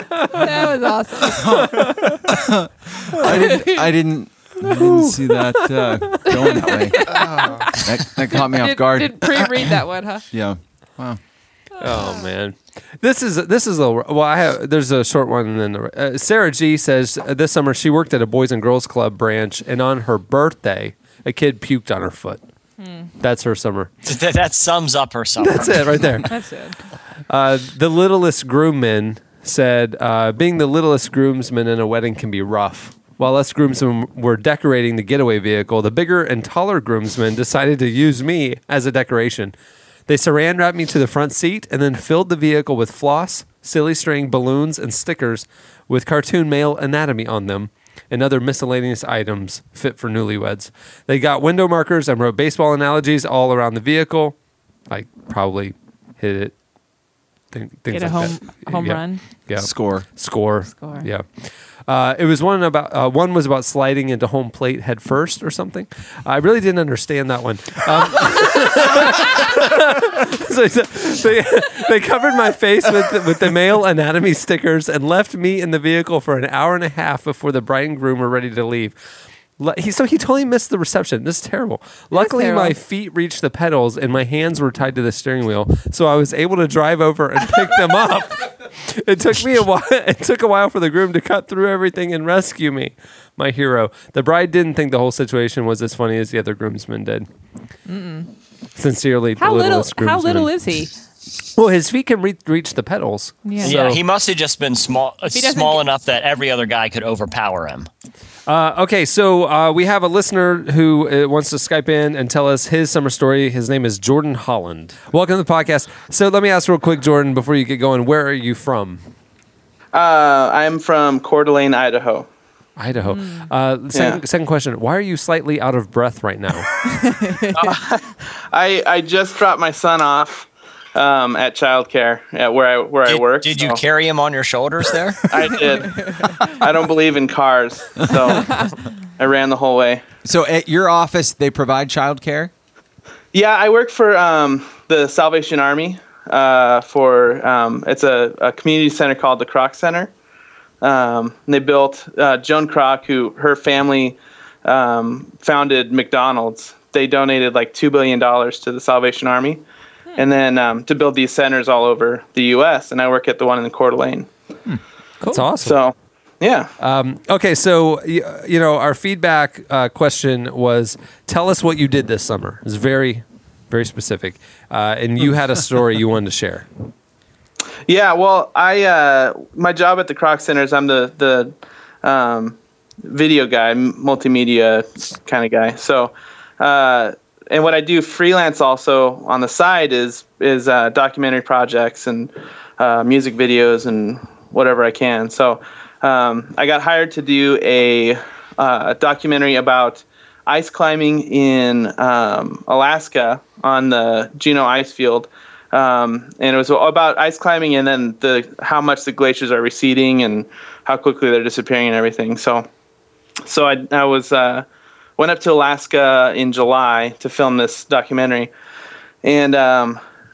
that was awesome. I didn't. I didn't. I didn't see that uh, going that way. That, that caught me off Did, guard. did pre-read that one, huh? yeah. Oh man, this is this is a well. I have there's a short one and then the, uh, Sarah G says uh, this summer she worked at a Boys and Girls Club branch, and on her birthday, a kid puked on her foot. Hmm. That's her summer. That, that sums up her summer. That's it right there. That's it. Uh, the littlest groomman said, uh, "Being the littlest groomsman in a wedding can be rough." While us groomsmen were decorating the getaway vehicle, the bigger and taller groomsmen decided to use me as a decoration. They saran wrapped me to the front seat and then filled the vehicle with floss, silly string, balloons, and stickers with cartoon male anatomy on them and other miscellaneous items fit for newlyweds. They got window markers and wrote baseball analogies all around the vehicle. Like, probably hit it. Thing- Things Get a like home that. home Yeah. run. Yeah. Score. Score. Score. Yeah. Uh, it was one about uh, one was about sliding into home plate head first or something. I really didn't understand that one. Um, so- so they, they covered my face with the, with the male anatomy stickers and left me in the vehicle for an hour and a half before the bride and groom were ready to leave. Lu- He, so he totally missed the reception. This is terrible. Luckily, terrible. my feet reached the pedals and my hands were tied to the steering wheel, so I was able to drive over and pick them up. It took me a while. It took a while for the groom to cut through everything and rescue me. My hero. The bride didn't think the whole situation was as funny as the other groomsmen did. Sincerely, the How little? littlest How groomsman. little is he? Well, his feet can re- reach the pedals. Yeah, so- he must have just been small, uh, If he doesn't small enough that every other guy could overpower him. Uh, okay, so uh, we have a listener who uh, wants to Skype in and tell us his summer story. His name is Jordan Holland. Welcome to the podcast. So let me ask real quick, Jordan, before you get going, where are you from? Uh, I'm from Coeur d'Alene, Idaho. Idaho. Uh, second, second question: Why are you slightly out of breath right now? I, I just dropped my son off um, at childcare at where I where I work. Did you carry him on your shoulders there? I did. I don't believe in cars, so I ran the whole way. So at your office, they provide childcare. Yeah, I work for um, the Salvation Army. Uh, for um, it's a, a community center called the Croc Center. Um, and they built uh, Joan Croc, who her family um, founded McDonald's. They donated like two billion dollars to the Salvation Army, and then um, to build these centers all over the U.S. And I work at the one in the Coeur d'Alene. That's awesome. So, yeah. Um, okay, so y- you know our feedback uh, question was: Tell us what you did this summer. It's very, very specific, uh, and you had a story you wanted to share. Yeah, well, I uh, my job at the Croc Center is I'm the the um, video guy, m- multimedia kind of guy. So, uh, and what I do freelance also on the side is is uh, documentary projects and uh, music videos and whatever I can. So, um, I got hired to do a, uh, documentary about ice climbing in um, Alaska on the Juneau ice field um, and it was about ice climbing and then the how much the glaciers are receding and how quickly they're disappearing and everything. So, so I, I was uh, went up to Alaska in July to film this documentary, and um,